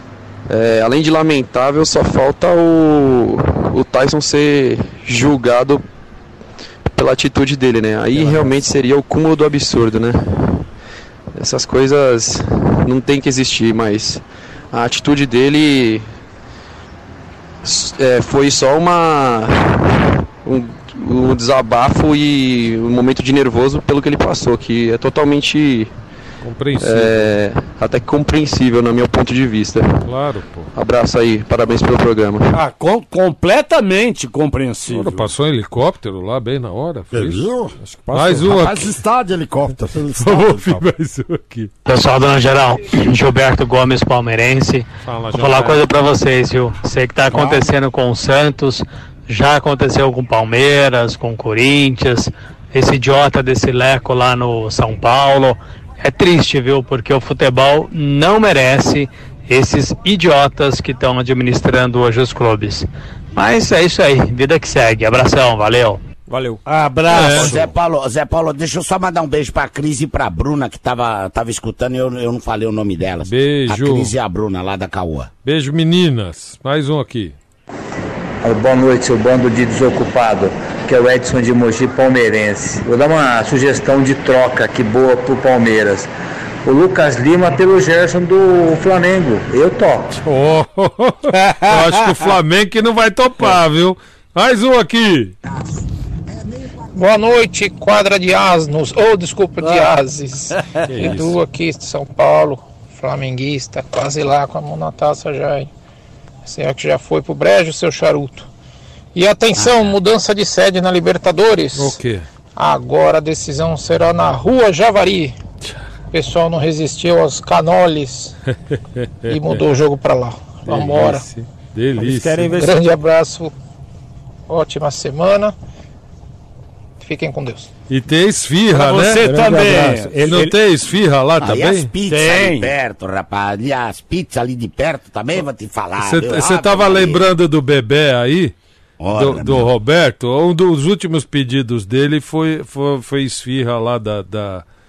é, além de lamentável, só falta o, o Tyson ser julgado pela atitude dele, né? Aí realmente seria o cúmulo do absurdo, né? Essas coisas não tem que existir, mas a atitude dele s- é, foi só uma um, um desabafo e um momento de nervoso pelo que ele passou, que é totalmente Compreensível. é, até que compreensível no meu ponto de vista. Claro, pô. Abraço aí, parabéns pelo programa. Ah, com- completamente compreensível. passou um helicóptero lá bem na hora. foi isso? Acho que passou. Mais um Rapaz, aqui. está de helicóptero. ele está de Vamos ouvir mais um aqui. Pessoal, dona Geral, Gilberto Gomes Palmeirense. Fala, Vou falar uma Gilberto. coisa pra vocês, viu? Sei que tá acontecendo com o Santos, já aconteceu com o Palmeiras, com o Corinthians, esse idiota desse Leco lá no São Paulo. É triste, viu? Porque o futebol não merece esses idiotas que estão administrando hoje os clubes. Mas é isso aí, vida que segue. Abração, valeu. Valeu. Ô, Zé Paulo, Zé Paulo, deixa eu só mandar um beijo pra Cris e pra Bruna, que tava, tava escutando e eu, eu não falei o nome delas. Beijo. A Cris e a Bruna, lá da Caoa. Beijo, meninas. Mais um aqui. Aí, Boa noite, seu bando de desocupado, que é o Edson de Mogi Palmeirense. Vou dar uma sugestão de troca que boa pro Palmeiras. O Lucas Lima pelo Gerson do Flamengo. Eu topo. Eu acho que o Flamengo que não vai topar, viu? Mais um aqui. Boa noite, quadra de asnos, ou desculpa, de Ah. ases. Que Edu isso. aqui de São Paulo, flamenguista, quase lá com a mão na taça já, hein? Será que já foi pro brejo, seu charuto? E Ah. atenção, mudança de sede na Libertadores. O quê? Agora a decisão será na Rua Javari. O pessoal não resistiu aos canoles e mudou o jogo pra lá. Vambora. É. Delícia. Eles Delícia. querem ver se- Grande abraço, ótima semana. Fiquem com Deus. E tem esfirra, Pra né? você Grande também. abraço. Ele- não ele- tem esfirra lá e as também? pizzas ali perto, né? rapaz. E as pizzas ali de perto também, vou te falar. viu? Você Ah, estava meu amigo. lembrando do bebê aí? Olha, do, do Roberto? Um dos últimos pedidos dele foi, foi, foi esfirra lá da, da, da,